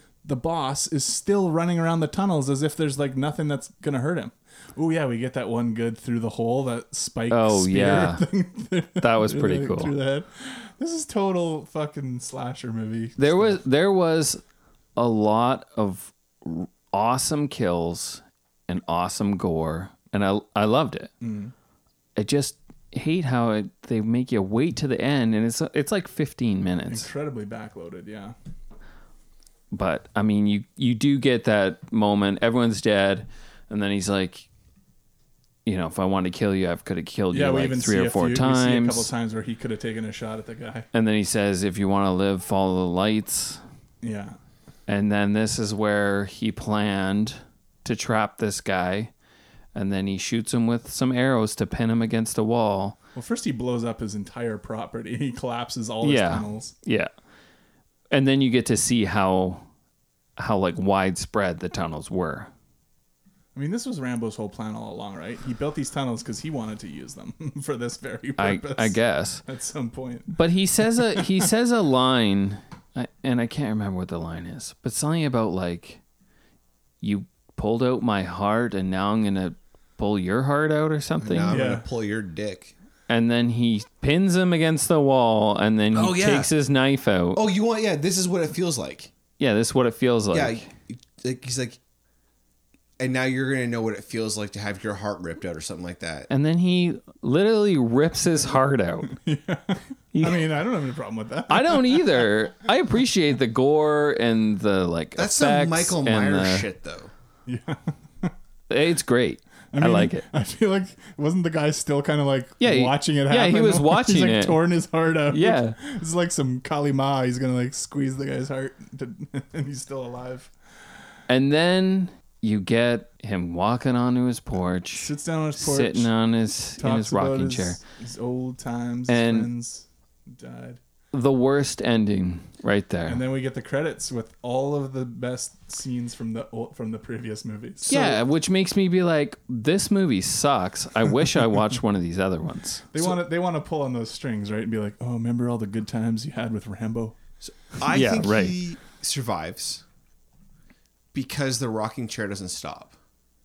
the boss is still running around the tunnels as if there's like nothing that's gonna hurt him. Oh yeah, we get that one good through the hole that spike. Oh spear yeah, thing that was pretty through the- Through cool. the head. This is total fucking slasher movie. There was there was a lot of r- awesome kills and awesome gore, and I I loved it. I just hate how it, they make you wait to the end, and it's it's like 15 minutes. incredibly backloaded. Yeah. but I mean, you you do get that moment. Everyone's dead, and then he's like, you know, if I wanted to kill you, I could have killed Yeah, you we like even three see or a four few, We see a couple times. times where he could have taken a shot at the guy. And then he says, if you want to live, follow the lights. Yeah, And then this is where he planned to trap this guy, and then he shoots him with some arrows to pin him against a wall. Well, first he blows up his entire property. He collapses all his Yeah. tunnels. Yeah, and then you get to see how how like widespread the tunnels were. I mean, this was Rambo's whole plan all along, right? He built these tunnels because he wanted to use them for this very I purpose. I guess. at some point. But he says a he says a line, I- and I can't remember what the line is, but something about like, you pulled out my heart, and now I'm gonna pull your heart out or something. Now I'm Yeah. gonna pull your dick. And then he pins him against the wall, and then he Oh, yeah. takes his knife out. Oh, you want? Yeah, this is what it feels like. Yeah, this is what it feels like. yeah, like he's like, and now you're gonna know what it feels like to have your heart ripped out or something like that. And then he literally rips his heart out. I mean, I don't have any problem with that. I don't either. I appreciate the gore and the like. That's some effects Michael and Myers the- shit, though. It's great. I, mean, like it. I feel like wasn't the guy still kind of like Yeah, he- watching it happen? yeah, he was watching He's like it. torn his heart out. Yeah. it's like some Kali Ma. He's gonna like squeeze the guy's heart, to, and he's still alive. And then you get him walking onto his porch, Sits down on his porch, sitting on his in talks his about rocking his- chair. His old times, And- his friends died, The worst ending, right there. and then we get the credits with all of the best scenes from the old, from the previous movies. yeah, which makes me be like, this movie sucks. I wish I watched one of these other ones. They want to they want to pull on those strings, right, and be like, "Oh, remember all the good times you had with Rambo?" I Yeah, think right. he survives because the rocking chair doesn't stop.